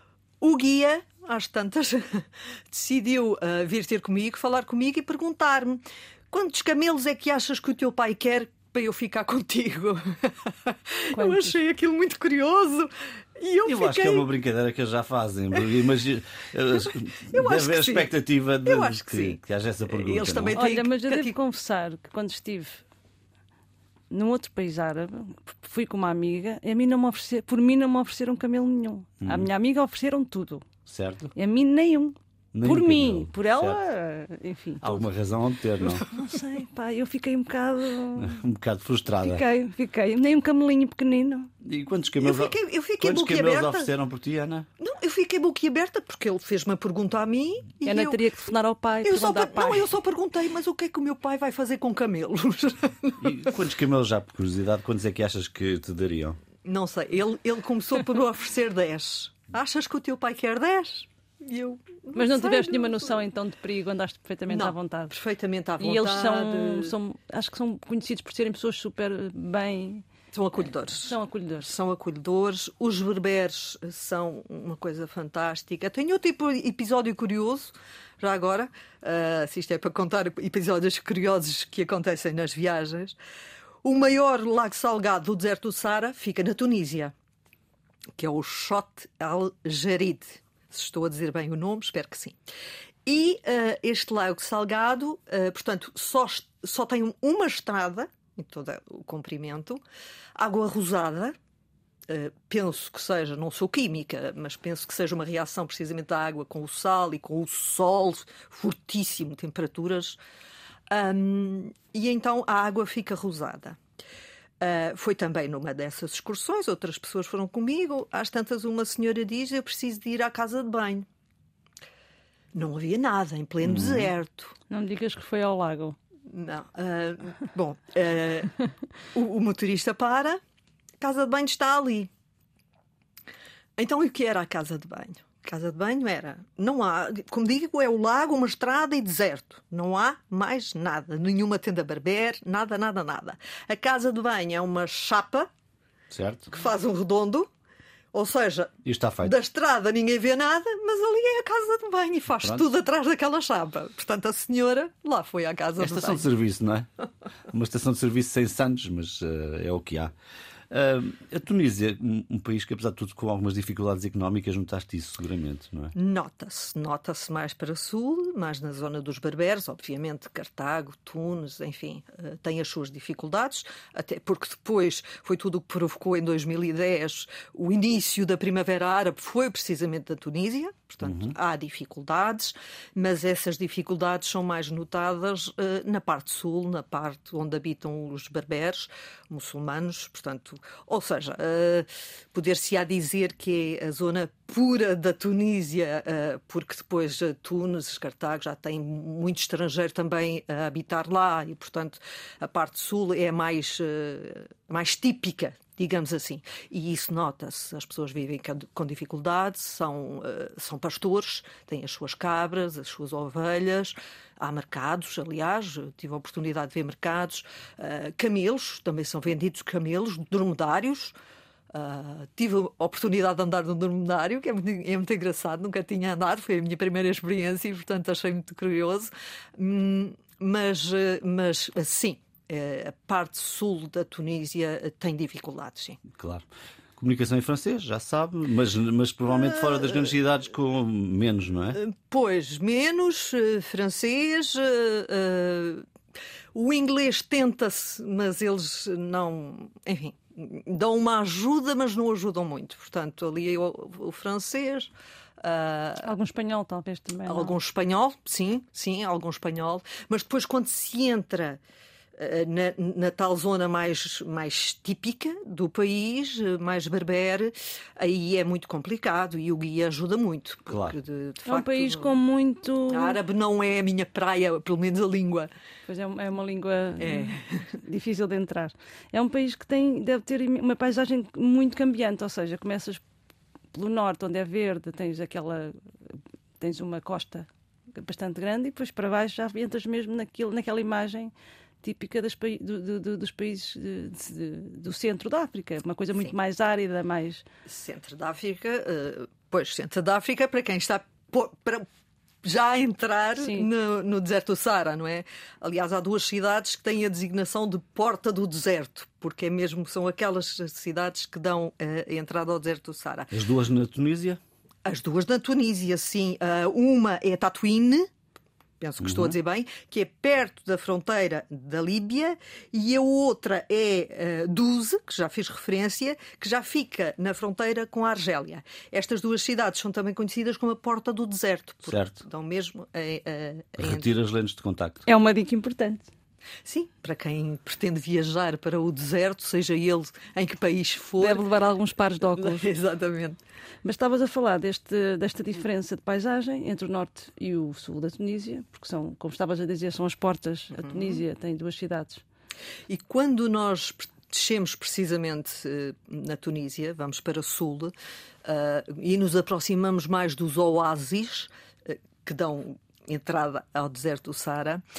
O guia, às tantas, decidiu ah, vir ter comigo, falar comigo e perguntar-me quantos camelos é que achas que o teu pai quer para eu ficar contigo? Eu achei aquilo muito curioso. E eu, Eu fiquei... acho que é uma brincadeira que eles já fazem. Imagina, Eu acho deve haver que sim. expectativa de Eu acho que que, sim. que haja essa pergunta. Eles não? também têm Olha, mas eu devo cati- confessar que quando estive num outro país árabe, fui com uma amiga, e a mim não me ofereceram, por mim não me ofereceram camelo nenhum. À Hum. minha amiga ofereceram tudo. Certo? E a mim nenhum. Nem por mim, camelo. por ela, enfim. tudo. Alguma razão onde ter, não? Não sei, pá, eu fiquei um bocado. Um bocado frustrada. Fiquei, fiquei. Nem um camelinho pequenino. E quantos camelos, Eu fiquei- eu fiquei quantos camelos ofereceram por ti, Ana? Não, eu fiquei boquiaberta porque ele fez uma pergunta a mim e Ana eu, teria que telefonar ao pai. eu só, per- não, pai. eu só perguntei, mas o que é que o meu pai vai fazer com camelos? E quantos camelos já, por curiosidade, quantos é que achas que te dariam? não sei, ele, ele começou por me oferecer 10. Achas que o teu pai quer 10? Eu. Mas não sei, tiveste nenhuma noção então de perigo, andaste perfeitamente Não, à vontade. Perfeitamente à vontade. E eles são, são, acho que são conhecidos por serem pessoas super bem, são acolhedores. são acolhedores. são acolhedores. Os berberes são uma coisa fantástica. Tenho outro tipo de episódio curioso, já agora, ah, se isto é para contar episódios curiosos que acontecem nas viagens. O maior lago salgado do deserto do Sara fica na Tunísia. que é o Shot al-Jarid. Se estou a dizer bem o nome, espero que sim. E uh, este lago salgado, uh, portanto, só, só tem uma estrada em todo o comprimento, água rosada. Uh, penso que seja, não sou química, mas penso que seja uma reação precisamente da água com o sal e com o sol fortíssimo, temperaturas. Um, e então a água fica rosada. Uh, foi também numa dessas excursões, outras pessoas foram comigo. Às tantas, uma senhora diz: Eu preciso de ir à casa de banho. Não havia nada, em pleno uhum. deserto. Não me digas que foi ao lago. Não. Uh, bom, uh, o, o, motorista para, a casa de banho está ali. Então, e o que era a casa de banho? Casa de banho era, não há, como digo, é o lago, uma estrada e deserto. Não há mais nada, nenhuma tenda barber, nada, nada, nada. A casa de banho é uma chapa certo. que faz um redondo. Ou seja, da estrada ninguém vê nada, mas ali é a casa de banho e faz Pronto. tudo atrás daquela chapa. Portanto, a senhora lá foi à casa é de banho. estação de serviço, não é? Uma estação de serviço sem santos, mas uh, é o que há. Uh, a Tunísia, um, um, país que, apesar de tudo, com algumas dificuldades económicas, notaste isso seguramente, não é? Nota-se, nota-se mais para sul, mais na zona dos berberes, obviamente, Cartago, Tunes, enfim, uh, tem as suas dificuldades, até porque depois foi tudo o que provocou em 2010 o início da Primavera Árabe, foi precisamente da Tunísia, portanto, uhum. há dificuldades, mas essas dificuldades são mais notadas uh, na parte sul, na parte onde habitam os berberes, muçulmanos, portanto, ou seja, uh, poder-se-á dizer que é a zona pura da Tunísia, uh, porque depois Tunes, Cartago já tem muito estrangeiro também a habitar lá e, portanto, a parte sul é mais, mais típica digamos assim. E isso nota-se. As pessoas vivem com dificuldade, são, são pastores, têm as suas cabras, as suas ovelhas, Há mercados, aliás, tive a oportunidade de ver mercados. Uh, camelos, também são vendidos camelos, dromedários. Uh, tive a oportunidade de andar num dromedário, que é muito, é muito, engraçado, nunca tinha andado, foi a minha primeira experiência e, portanto, achei muito curioso. Hum, mas, mas, sim, eh, a parte sul da Tunísia tem dificuldades, sim. Claro comunicação em francês, já sabe, mas, mas provavelmente fora das grandes cidades com menos, não é? Pois, menos, uh, francês. Uh, o inglês tenta-se, mas eles não. Enfim, dão uma ajuda, mas não ajudam muito. Portanto, ali é o, o francês. Uh, algum espanhol, talvez também. Algum não? espanhol, sim, sim, algum espanhol. Mas depois, quando se entra eh, na, na, tal zona mais, mais típica do país, eh, mais berbere, aí é muito complicado e o guia ajuda muito. Claro. De, de é um país com muito. árabe não é a minha praia, pelo menos a língua. Pois é, é uma língua é. difícil de entrar. É um país que tem, deve ter uma paisagem muito cambiante, ou seja, começas pelo norte, onde é verde, tens aquela. tens uma costa bastante grande e depois para baixo já entras mesmo naquilo, naquela imagem típica das, do, do, dos países de, de, do centro da África, uma coisa muito Sim. mais árida, mais. Centro da África, uh, pois, centro da África, para quem está para já a entrar no, no, deserto do Sara, não é? Aliás, há duas cidades que têm a designação de Porta do Deserto, porque é mesmo são aquelas cidades que dão uh, a entrada ao deserto do Sara. As duas na Tunísia? As duas na Tunísia, sim. Uh, uma é Tatuíne, penso que uhum. estou a uhum. dizer bem, que é perto da fronteira da Líbia, e a outra é uh, Duze, que já fiz referência, que já fica na fronteira com a Argélia. Estas duas cidades são também conhecidas como a Porta do Deserto, porque certo. dão mesmo a, a, a Retira as lentes de contacto. É uma dica importante. Sim, para quem pretende viajar para o deserto, seja ele em que país for. Deve levar alguns pares de óculos. Exatamente. Mas estavas a falar deste, desta diferença de paisagem entre o norte e o sul da Tunísia, porque são, como estavas a dizer, são as portas. A uhum. Tunísia tem duas cidades. E quando nós descemos precisamente uh, na Tunísia, vamos para o sul, uh, e nos aproximamos mais dos oásis uh, que dão entrada ao deserto do Saara,